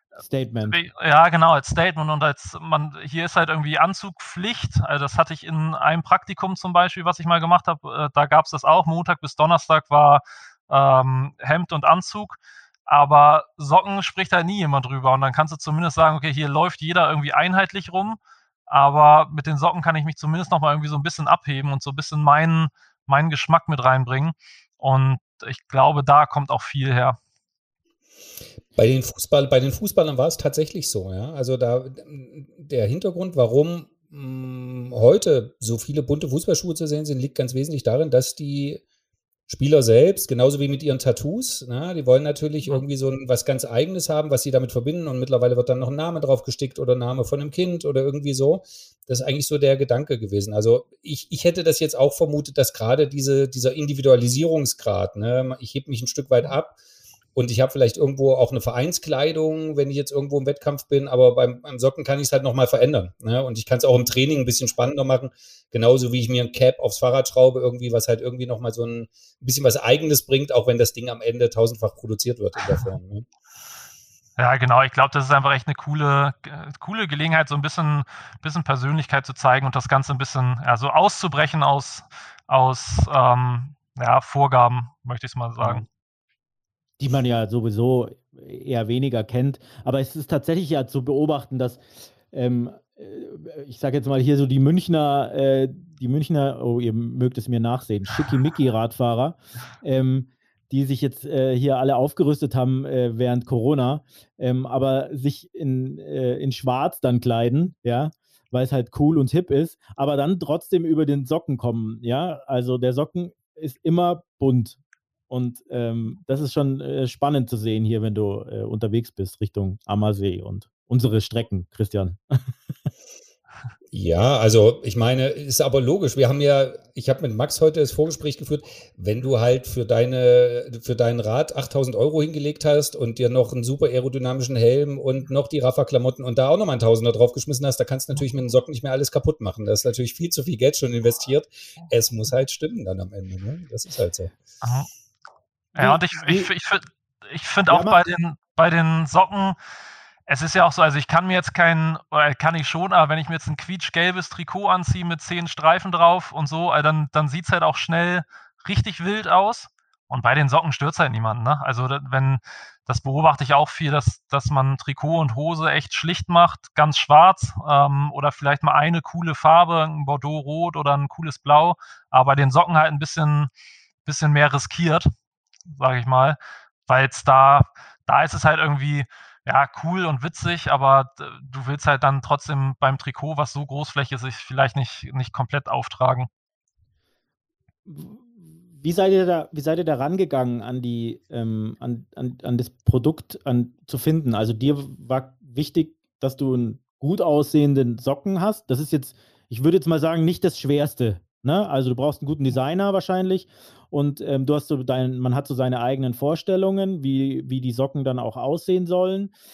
Statement. Ja, genau, als Statement und als man, hier ist halt irgendwie Anzugpflicht. Also das hatte ich in einem Praktikum zum Beispiel, was ich mal gemacht habe, äh, da gab es das auch. Montag bis Donnerstag war ähm, Hemd und Anzug. Aber Socken spricht da nie jemand drüber. Und dann kannst du zumindest sagen, okay, hier läuft jeder irgendwie einheitlich rum. Aber mit den Socken kann ich mich zumindest nochmal irgendwie so ein bisschen abheben und so ein bisschen meinen, meinen Geschmack mit reinbringen. Und ich glaube, da kommt auch viel her. Bei den, Fußball, bei den Fußballern war es tatsächlich so, ja. Also da der Hintergrund, warum mh, hm, heute so viele bunte Fußballschuhe zu sehen sind, liegt ganz wesentlich darin, dass die Spieler selbst, genauso wie mit ihren Tattoos, na, die wollen natürlich irgendwie so ein, was ganz Eigenes haben, was sie damit verbinden und mittlerweile wird dann noch ein Name drauf gestickt oder Name von einem Kind oder irgendwie so. Das ist eigentlich so der Gedanke gewesen. Also ich, ich hätte das jetzt auch vermutet, dass gerade diese, dieser Individualisierungsgrad, ne, ich heb mich ein Stück weit ab, und ich habe vielleicht irgendwo auch eine Vereinskleidung, wenn ich jetzt irgendwo im Wettkampf bin, aber beim, beim Socken kann ich es halt nochmal verändern. Ne? Und ich kann es auch im Training ein bisschen spannender machen, genauso wie ich mir ein Cap aufs Fahrrad schraube, irgendwie, was halt irgendwie nochmal so ein bisschen was Eigenes bringt, auch wenn das Ding am Ende tausendfach produziert wird in der Form. Ne? Ja, genau. Ich glaube, das ist einfach echt eine coole, coole Gelegenheit, so ein bisschen, bisschen Persönlichkeit zu zeigen und das Ganze ein bisschen ja, so auszubrechen aus, aus ähm, ja, Vorgaben, möchte ich es mal sagen die man ja sowieso eher weniger kennt. Aber es ist tatsächlich ja zu beobachten, dass ähm, äh, ich sage jetzt mal hier so die Münchner, äh, die Münchner, oh, ihr mögt es mir nachsehen, Schickimicki-Radfahrer, ähm, die sich jetzt äh, hier alle aufgerüstet haben äh, während Corona, ähm, aber sich in, äh, in Schwarz dann kleiden, ja, weil es halt cool und hip ist, aber dann trotzdem über den Socken kommen, ja. Also der Socken ist immer bunt. Und ähm, das ist schon äh, spannend zu sehen hier, wenn du äh, unterwegs bist Richtung Ammersee und unsere Strecken, Christian. Ja, also ich meine, ist aber logisch. Wir haben ja, ich habe mit Max heute das Vorgespräch geführt, wenn du halt für deine, für dein Rad 8000 Euro hingelegt hast und dir noch einen super aerodynamischen Helm und noch die Rafa-Klamotten und da auch nochmal ein Tausender draufgeschmissen hast, da kannst du natürlich mit den Socken nicht mehr alles kaputt machen. Da ist natürlich viel zu viel Geld schon investiert. Es muss halt stimmen dann am Ende. Ne? Das ist halt so. Aha. Ja, und ich, ich, ich, ich finde auch bei den, bei den Socken, es ist ja auch so, also ich kann mir jetzt kein, oder kann ich schon, aber wenn ich mir jetzt ein quietschgelbes Trikot anziehe mit zehn Streifen drauf und so, äh, dann, dann sieht es halt auch schnell richtig wild aus. Und bei den Socken stört es halt niemanden. Ne? Also wenn, das beobachte ich auch viel, dass, dass man Trikot und Hose echt schlicht macht, ganz schwarz ähm, oder vielleicht mal eine coole Farbe, ein Bordeaux-Rot oder ein cooles Blau, aber bei den Socken halt ein bisschen, bisschen mehr riskiert sage ich mal, weil es da, da ist es halt irgendwie, ja, cool und witzig, aber du willst halt dann trotzdem beim Trikot, was so großflächig ist, vielleicht nicht, nicht komplett auftragen. Wie seid ihr da, wie seid ihr da rangegangen an die, ähm, an, an, an das Produkt an, zu finden? Also dir war wichtig, dass du einen gut aussehenden Socken hast. Das ist jetzt, ich würde jetzt mal sagen, nicht das Schwerste. Ne? Also du brauchst einen guten Designer wahrscheinlich und ähm, du hast so dein, man hat so seine eigenen Vorstellungen, wie, wie die Socken dann auch aussehen sollen